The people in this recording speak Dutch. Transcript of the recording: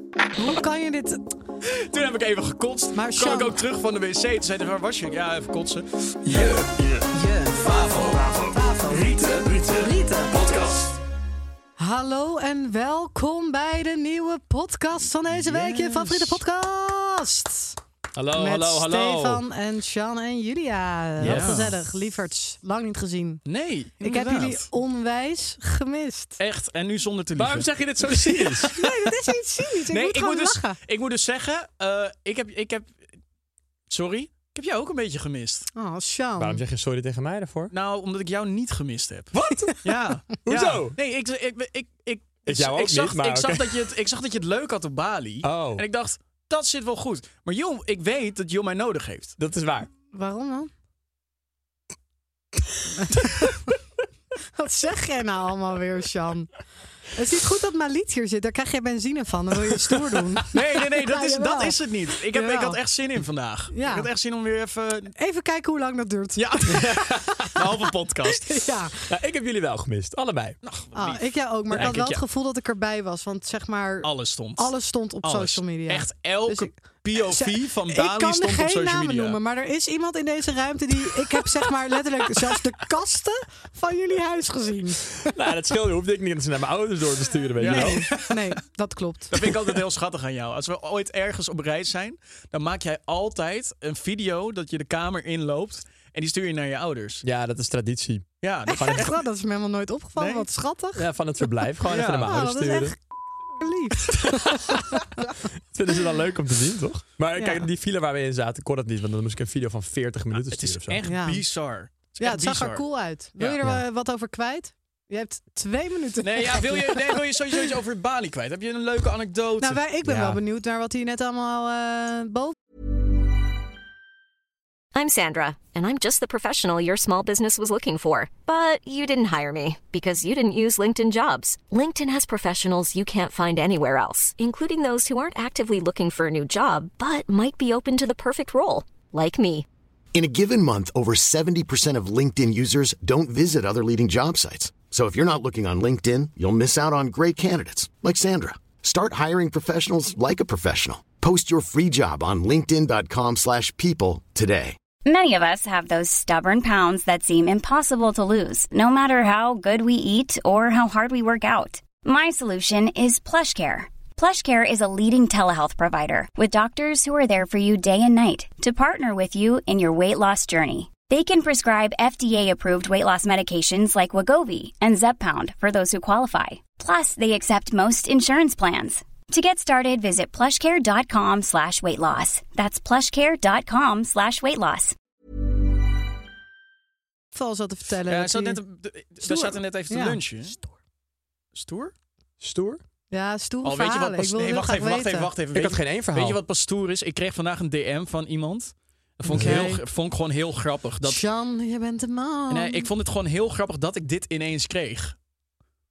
Hoe kan je dit... Toen heb ik even gekotst. Maar kwam ik Sjan- ook terug van de wc. Toen zei hij, waar was je? Ik, Ja, even kotsen. Je. Hallo en welkom bij de nieuwe podcast van deze week. Je Yes. favoriete podcast. Hallo, Met hallo, hallo. Stefan en Sjan en Julia. Ja. Wat gezellig. Lieverts, lang niet gezien. Nee, Ik heb inderdaad. jullie onwijs gemist. Echt, en nu zonder te Waarom liegen. zeg je dit zo serieus? Nee, dat is niet cynisch. Ik Nee, moet ik gewoon moet dus- lachen. Ik moet dus zeggen, eh, ik, heb, ik heb... Sorry? Ik heb jou ook een beetje gemist. Oh, Sjan. Waarom zeg je sorry tegen mij daarvoor? Nou, omdat ik jou niet gemist heb. Wat? Ja. Hoezo? Ja. Nee, ik... ik, ik, ik Ik jou ook zag, niet, maar ik, zag oké. dat je het, ik zag dat je het leuk had op Bali. Oh, En ik dacht, dat zit wel goed. Maar Jom, ik weet dat Jom mij nodig heeft. dat is waar. Waarom dan? Wat zeg jij nou allemaal weer, Sjan? Het is niet goed dat Malit hier zit. Daar krijg je benzine van. Dan wil je stoer doen. Nee, nee, nee, dat, Ja, is, jawel. dat is het niet. Ik, heb, ik Jawel. had echt zin in vandaag. Ja. Ik had echt zin om weer even... Even kijken hoe lang dat duurt. Ja, een halve podcast. Ja. Ja, Nou, ik heb jullie wel gemist, allebei. Ach, wat Ah, lief. ik jou ook. Maar Ja, ik had ik- wel het ja. gevoel dat ik erbij was. Want zeg maar, Alles stond. alles stond op Alles. social media. Echt elke Dus ik- POV van Ik Bali kan stond op geen social namen media. noemen, maar er is iemand in deze ruimte die... Ik heb zeg maar letterlijk zelfs de kasten van jullie huis gezien. Oh. nou, dat scheelde, hoefde ik niet eens naar mijn ouders door te sturen, weet je Ja. wel. Nee, nee dat klopt. Dat vind ik altijd heel schattig aan jou. Als we ooit ergens op reis zijn, dan maak jij altijd een video dat je de kamer inloopt. En die stuur je naar je ouders. Ja, dat is traditie. Ja, dat Gewoon even, Echt, wel, dat is me helemaal nooit opgevallen. Nee. Wat schattig. ja, van het verblijf, gewoon Ja. even naar mijn Ah, ouders dat is sturen. echt lief. Dat vinden ze dan leuk om te zien, toch? Maar Ja. kijk, die file waar we in zaten, kon dat niet. Want dan moest ik een video van 40 minuten het is sturen. of zo. echt Ja. bizar. Het is Ja, echt het zag er bizar. cool uit. Wil je er Ja. wel wat over kwijt? Je hebt twee minuten. Nee, ja, wil, je, nee, wil je sowieso iets over Bali kwijt? Heb je een leuke anekdote? Nou, wij, ik ben Ja. wel benieuwd naar wat hier net allemaal eh boven I'm Sandra, and I'm just the professional your small business was looking for. But you didn't hire me because you didn't use LinkedIn jobs. LinkedIn has professionals you can't find anywhere else, including those who aren't actively looking for a new job but might be open to the perfect role, like me. In a given month, over 70% of LinkedIn users don't visit other leading job sites. So if you're not looking on LinkedIn, you'll miss out on great candidates like Sandra. Start hiring professionals like a professional. Post your free job on linkedin.com/people slash people today. Many of us have those stubborn pounds that seem impossible to lose, no matter how good we eat or how hard we work out. My solution is PlushCare. PlushCare is a leading telehealth provider with doctors who are there for you day and night to partner with you in your weight loss journey. They can prescribe FDA-approved weight loss medications like Wagovi and Zepbound for those who qualify. Plus, they accept most insurance plans. To get started, visit plushcare.com slash weight loss. That's plushcare.com slash weight loss. val zat te vertellen. Ja, dat zat die- net, op- de- we Stoer. zaten net even te Ja. lunchen. Stoer? Stoer? Stoer? Ja, Oh, stoere weet je wat verhalen. pas... Ik wil Nee, heel wacht graag even, wacht weten. even, wacht even. Ik Weet had je- geen één verhaal. Weet je wat pas stoer is? Ik kreeg vandaag een DM van iemand. Dat vond ik, Oké. heel, gr- vond ik gewoon heel grappig. Dat, Jan, je bent de man. nee, ik vond het gewoon heel grappig dat ik dit ineens kreeg.